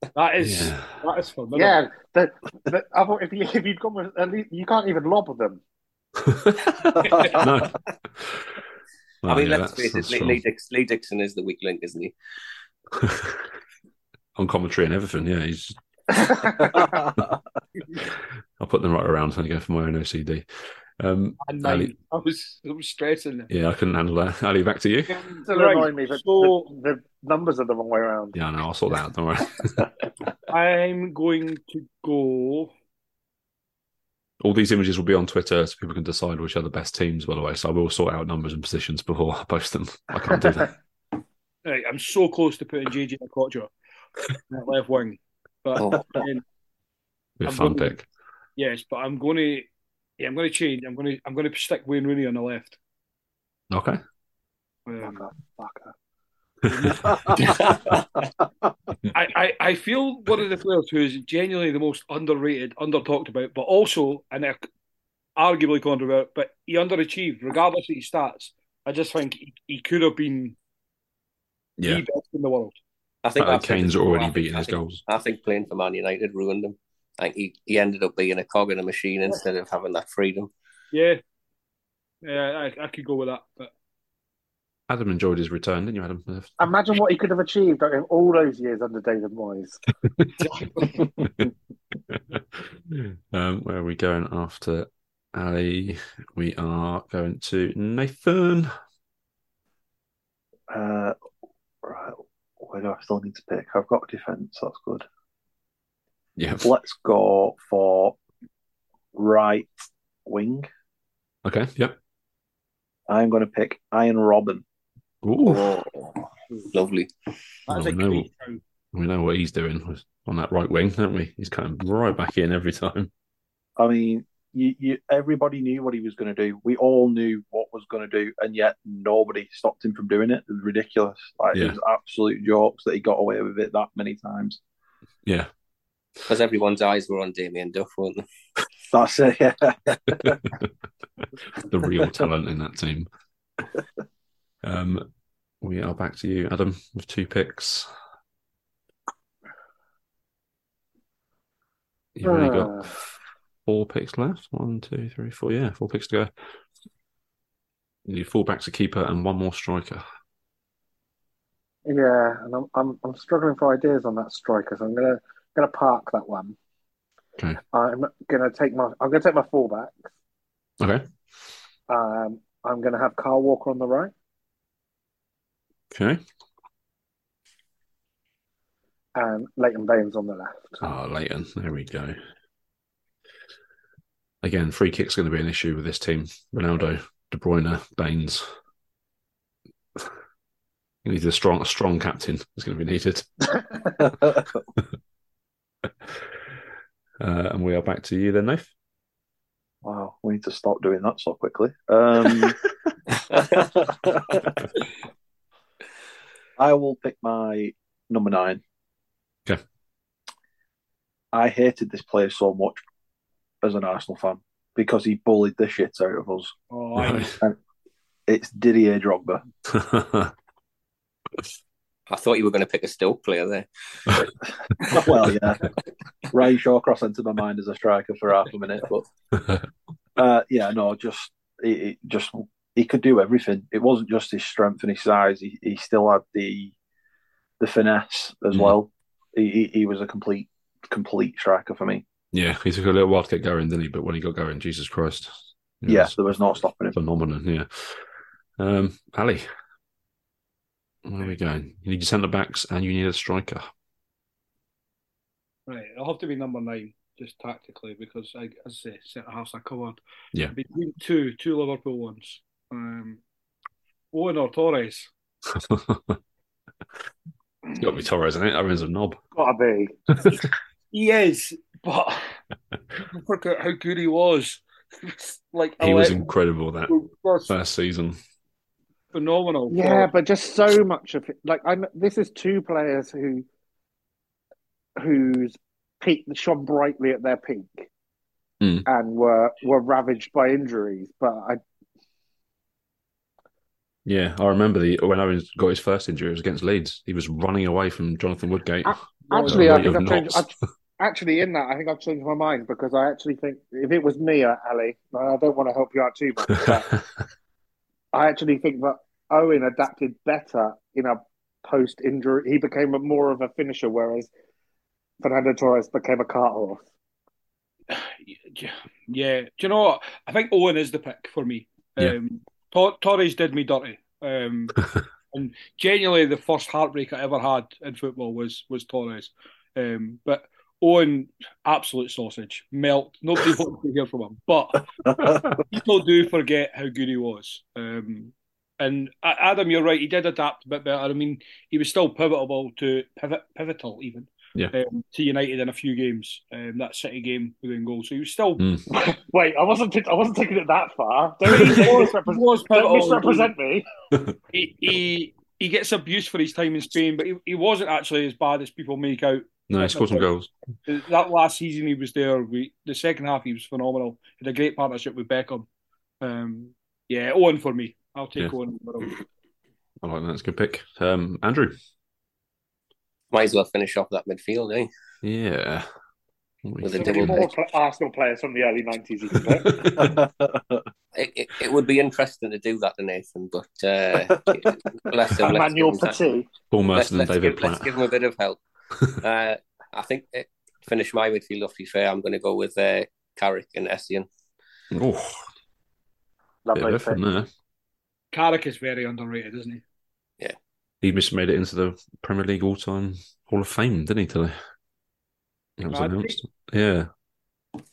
that is Yeah. that is formidable. Yeah, the, the, I thought if you if you'd gone with at least you can't even lob them. no. I Well, mean, Oh, yeah, that's- let's face it, that's Lee, strong. Lee, Dix, Lee Dixon is the weak link, isn't he? on commentary and everything. Yeah, he's, I'll put them right around and go for my own OCD. Um, And Ali- nine. I was I was stressing it. yeah, I couldn't handle that. Ali, back to you. Still Right, annoying me that so- the, the numbers are the wrong way around. Yeah, no, I'll sort that out. Don't worry. I'm going to go. All these images will be on Twitter, so people can decide which are the best teams. By the way, so I will sort out numbers and positions before I post them. I can't do that. Right, I'm so close to putting JJ Okocha at left wing, but Oh. um, Be a I'm fun gonna- pick. yes, but I'm going to. Yeah, I'm going to change. I'm going to. I'm going to stick Wayne Rooney on the left. Okay. Um, Fucker. I, I, I feel one of the players who is genuinely the most underrated, under talked about, but also and a- arguably controversial, but he underachieved regardless of his stats. I just think he, he could have been the yeah, best in the world. I think Uh, I've said Kane's this before. already I think- beaten I his think- goals. I think playing for Man United ruined him. I think he, he ended up being a cog in a machine instead of having that freedom. Yeah, yeah, I, I could go with that. But Adam enjoyed his return, didn't you, Adam? Imagine what he could have achieved in all those years under David Moyes. um, where are we going after Ali? We are going to Nathan. uh, right, where do I still need to pick? I've got defence, that's good. Yeah. Let's go for right wing. Okay. Yep. I'm going to pick Iron Robin. Ooh. Oh, Lovely. that is Oh, a no. great shout. We know what he's doing on that right wing, don't we? He's coming right back in every time. I mean, you, you, everybody knew what he was going to do. We all knew what was going to do, and yet nobody stopped him from doing it. It was ridiculous. Like Yeah. it was absolute jokes that he got away with it that many times. Yeah. because everyone's eyes were on Damien Duff, weren't they? That's it. Yeah. the real talent in that team. Um, we are back to you, Adam, with two picks. You've only Uh. got four picks left. One, two, three, four. Yeah, four picks to go. You need full back to keeper and one more striker. Yeah, and I'm, I'm I'm struggling for ideas on that striker, so I'm gonna gonna park that one. Okay. I'm gonna take my I'm gonna take my fullback. Okay. Um, I'm gonna have Carl Walker on the right, Okay. and Leighton Baines on the left. Ah, Leighton. There we go. Again, free kick's going to be an issue with this team. Ronaldo, De Bruyne, Baines. You need a strong, a strong captain. is going to be needed. Uh, and we are back to you then, Nath. wow, we need to stop doing that so quickly. Um, I will pick my number nine. Okay. I hated this player so much as an Arsenal fan because he bullied the shit out of us. Oh, I- Right. It's Didier Drogba. I thought you were going to pick a Stoke player there. well, yeah. Ray Shawcross entered my mind as a striker for half a minute, but uh, yeah, no, just it, it just he could do everything. It wasn't just his strength and his size; he, he still had the the finesse as Mhm. well. He, he he was a complete complete striker for me. yeah, he took a little while to get going, didn't he? But when he got going, Jesus Christ. Yeah, there was no stopping him. phenomenon. Yeah. Um, Ali, where are we going? You need your centre backs and you need a striker. Right, I'll have to be number nine just tactically because I, as I say, centre halves are covered. Yeah. between two, two Liverpool ones, um, Owen or Torres. it's got to be Torres, isn't it? That rings a knob. Gotta be. He is, but I forgot how good he was. like Oh, He was elect- incredible that was first season. phenomenal. Yeah, but just so much of it. Like I'm. This is two players who, whose peak shone brightly at their peak, Mm. and were were ravaged by injuries. But I Yeah, I remember the when Owens got his first injury, it was against Leeds. He was running away from Jonathan Woodgate. Ah, Well, actually, I rate think of I've changed. I've, knots. actually, in that, I think I've changed my mind because I actually think if it was me, uh, Ali, I don't want to help you out too much. But I actually think that Owen adapted better in a post-injury. He became a, more of a finisher, whereas Fernando Torres became a cart horse. yeah. Do you know what? I think Owen is the pick for me. Yeah. Um, Tor- Torres did me dirty. Um, and genuinely, the first heartbreak I ever had in football was was Torres. Um, but Owen, absolute sausage, melt. Nobody wants to hear from him, but people do forget how good he was. Um, and A- Adam, you're right. He did adapt a bit better. I mean, he was still pivotal to pivot, pivotal even. Yeah. Um, to United in a few games, um, that City game within goal. So he was still Mm. Wait, I wasn't. I wasn't taking it that far. Don't misrepresent, was don't pivotal. misrepresent me. He, he he gets abused for his time in Spain, but he, he wasn't actually as bad as people make out. no, he scored some goals. That last season he was there, we the second half he was phenomenal. Had a great partnership with Beckham. Um, yeah, Owen for me. I'll take Yeah. Owen. I like that. That's a good pick. Um, Andrew. Might as well finish off that midfield, eh? Yeah. What do you With a think? double Any more pl- Arsenal players from the early nineties. you can pick. It, it, it would be interesting to do that to Nathan, but uh, bless him. let's Emmanuel give him time. Petit. Paul Let's, Merson and let's, David give, let's Platt. give him a bit of help. uh, I think it, finish my midfield off. To be fair, I'm going to go with uh, Carrick and Essien. Oh, bit Lovely. different pick. there. Carrick is very underrated, isn't he? He just made it into the Premier League all-time Hall of Fame, didn't he? Today. That was Mad announced. Yeah.